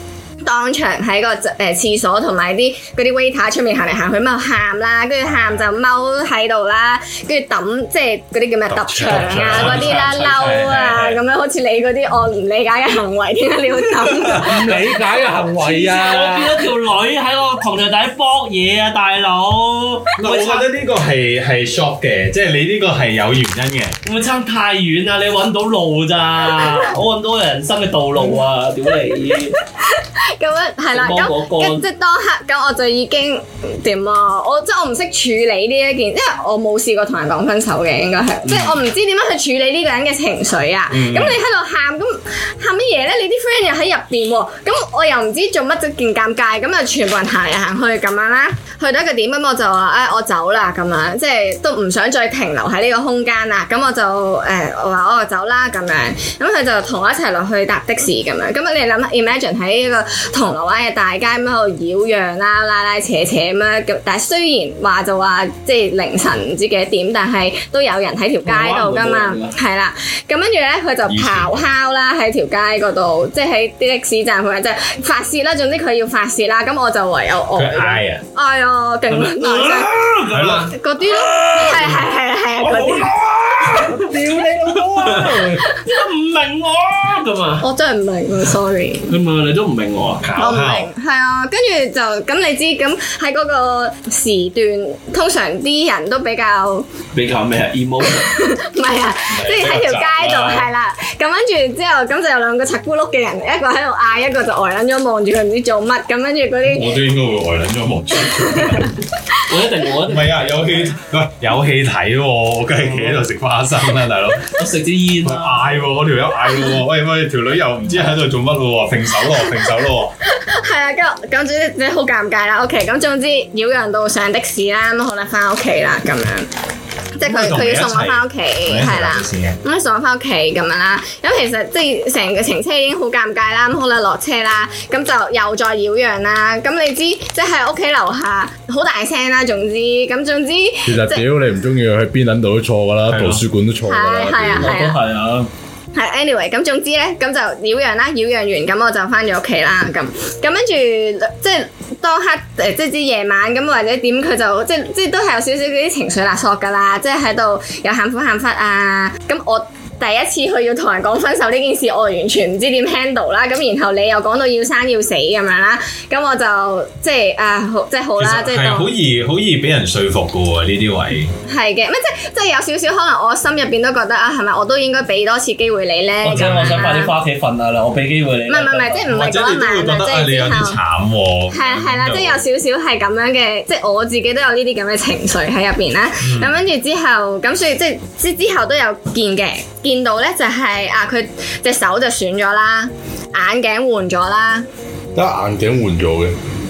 當場喺個誒廁所同埋啲嗰啲 waiter 出面行嚟行去，咁就喊啦，跟住喊就踎喺度啦，跟住揼即係嗰啲叫咩揼牆啊嗰啲啦，嬲啊咁樣，好似你嗰啲我唔理解嘅行為，點解你要揼？唔理解嘅行為我見啊！到條女喺我堂條底搏嘢啊，大佬！我覺得呢個係係 shock 嘅，即係你呢個係有原因嘅。會唔會啊差太遠啦？你揾到路 咋？我揾到人生嘅道路啊！屌你！ 咁樣係啦，望我咁幹跟即係當刻咁我就已經點啊！我即係我唔識處理呢一件，因為我冇試過同人講分手嘅，應該係即係我唔知點樣去處理呢個人嘅情緒啊！咁、嗯你喺度喊，咁喊乜嘢咧？你啲 friend 又喺入邊喎，咁我又唔知做乜，就勁尷尬，咁啊全部人行嚟行去咁樣啦，去到一個點咁我就話誒、哎我走啦咁樣，即係都唔想再停留喺呢個空間啦，咁我就誒、我話我就走啦咁樣，咁佢就同我一齊落去搭的士咁樣，咁你諗下 imagine 喺一個銅鑼灣嘅大街咁喺度擾攘啦，拉拉扯扯咁樣，咁但係雖然話就話即係凌晨唔知幾多點，但係都有人喺條街度噶嘛冇啊冇啊，係啦，咁跟住咧佢就以前咆哮啦喺條街嗰度，即係喺啲的士站附近，即係發泄啦，總之佢要發泄啦，咁我就唯有佢呆啦，嗌啊，哎呀，勁難係咪啊哦嗰啲咯，係係係係啊嗰啲。屌你老母啊！點解唔明我咁啊？我真係唔明啊，sorry。咁啊，你都唔明我啊？姣我唔姣明，係啊，跟住就咁你知，咁喺嗰個時段，通常啲人都比較 唔比較咩啊？emotion 係啊，即係喺條街度比較雜啦係啦，咁跟住之後咁就有兩個柒咕碌嘅人，一個喺度嗌，一個就呆撚咗望住佢唔知做乜，咁跟住嗰啲我都應該會呆撚咗望住。我一定我一唔定係啊，有戲喂有戲睇喎，我梗係企喺度食花生啦，大佬。我食支煙啊佢啦。嗌喎，我條友嗌喎，喂喂，條女又唔知喺度做乜咯喎，停手咯，停手咯係啊，跟住咁總之你好尷尬啦。OK，咁總之擾攘到上的士啦，咁好啦，翻屋企啦咁樣，即係佢咁佢同你佢一齊要送我翻屋企，喎。係啦。咁佢送我翻屋企咁樣啦，咁其實即係成個程車已經好尷尬啦，咁好啦落車啦，咁就又再擾攘啦，咁你知即係喺屋企樓下好大聲啦，總之咁總之其實即屌你唔中意去邊撚度都錯噶啦，係啊圖書館都錯噶係係啊啦。我都係啊，係 anyway，咁總之咧，咁就擾攘啦，擾攘完咁我就翻咗屋企啦，咁咁跟住即係當刻誒，即係知夜晚咁或者點佢就即係即係都係有少少嗰啲情緒勒索㗎啦，即係喺度又喊苦喊忽啊，咁我。第一次去要同人講分手呢件事，我完全唔知點 handle 啦。咁然後你又講到要生要死咁樣啦，咁我就即係啊，好即係好其啦，即實係係當好易好易俾人說服噶喎，呢啲位。係嘅，咩即係即係有少少可能我心入邊都覺得啊，係咪我都應該俾多次機會你咧？或者我想快咁樣啦啲翻屋企瞓下啦，我俾機會你唔啦。係唔係唔係，即係唔或係者嗰一你都會晚覺得啊，啊，你即有係之啲後。慘嗯喎。係啊係啦，即係有少少係咁樣嘅，即係我自己都有呢啲咁嘅情緒喺入邊啦。嗯咁跟住之後，咁所以即係之之後都有見嘅，見到咧就係、啊，佢隻手就損咗啦，眼鏡換咗啦，得眼鏡換咗嘅，